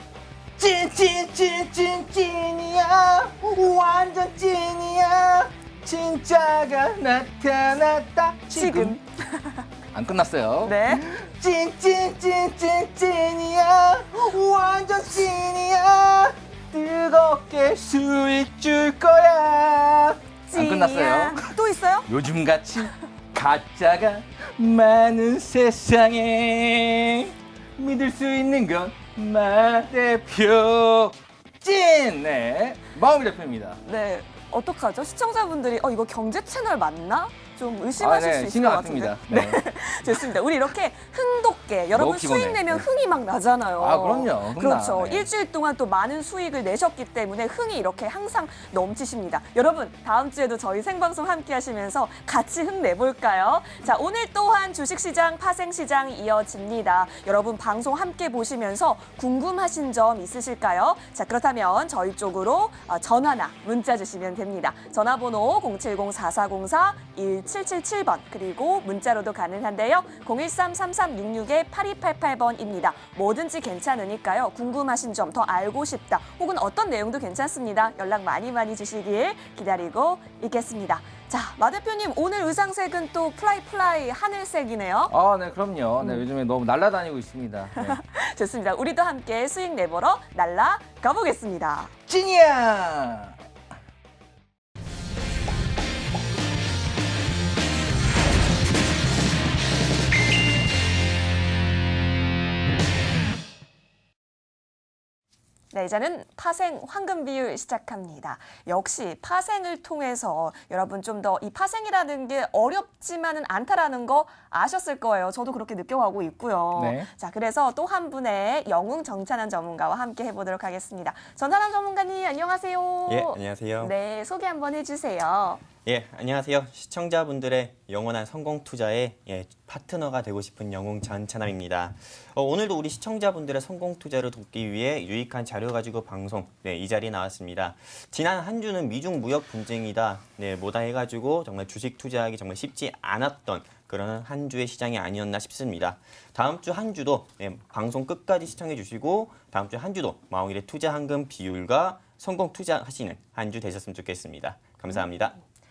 찐찐찐찐 찐이야 완전 찐이야 진짜가 나타났다 지금. 안 끝났어요 네. 찐찐찐찐 찐 뜨겁게 수익 줄 거야 안 끝났어요. 또 있어요? 요즘같이 가짜가 많은 세상에 믿을 수 있는 건마 대표 찐! 네, 마음이 대표입니다. 네. 어떡하죠? 시청자분들이 어 이거 경제 채널 맞나? 좀 아, 의심하실 수 네, 있을 신경 것안 같은데. 씁니다. 네. 좋습니다. 우리 이렇게 흥돋게 여러분 피곤해. 수익 내면 네. 흥이 막 나잖아요. 아, 그럼요. 흥 그렇죠. 나. 네. 일주일 동안 또 많은 수익을 내셨기 때문에 흥이 이렇게 항상 넘치십니다. 여러분 다음 주에도 저희 생방송 함께 하시면서 같이 흥 내볼까요? 자 오늘 또한 주식시장 파생시장 이어집니다. 여러분 방송 함께 보시면서 궁금하신 점 있으실까요? 자 그렇다면 저희 쪽으로 어, 전화나 문자 주시면 됩니다. 전화번호 070-4404-1777번 그리고 문자로도 가능한데요. 013-3366-8288번입니다. 뭐든지 괜찮으니까요. 궁금하신 점 더 알고 싶다 혹은 어떤 내용도 괜찮습니다. 연락 많이 많이 주시길 기다리고 있겠습니다. 자, 마 대표님 오늘 의상색은 또 플라이 플라이 하늘색이네요. 아, 네, 그럼요. 네, 요즘에 너무 날아다니고 있습니다. 네. 좋습니다. 우리도 함께 수익 내보러 날라 가보겠습니다. 찐이야! 네, 이제는 파생 황금 비율 시작합니다. 역시 파생을 통해서 여러분 좀 더 이 파생이라는 게 어렵지만은 않다라는 거 아셨을 거예요. 저도 그렇게 느껴가고 있고요. 네. 자, 그래서 또 한 분의 영웅 정찬한 전문가와 함께 해보도록 하겠습니다. 정찬한 전문가님 안녕하세요. 예, 안녕하세요. 네, 소개 한번 해주세요. 예, 안녕하세요. 시청자분들의 영원한 성공 투자의 예, 파트너가 되고 싶은 영웅 전찬남입니다. 어, 오늘도 우리 시청자분들의 성공 투자를 돕기 위해 유익한 자료 가지고 방송 네, 이 자리에 나왔습니다. 지난 한 주는 미중 무역 분쟁이다 네, 뭐다 해가지고 정말 주식 투자하기 정말 쉽지 않았던 그런 한 주의 시장이 아니었나 싶습니다. 다음 주 한 주도 예, 방송 끝까지 시청해 주시고 다음 주 한 주도 마홍일의 투자 한금 비율과 성공 투자하시는 한 주 되셨으면 좋겠습니다. 감사합니다.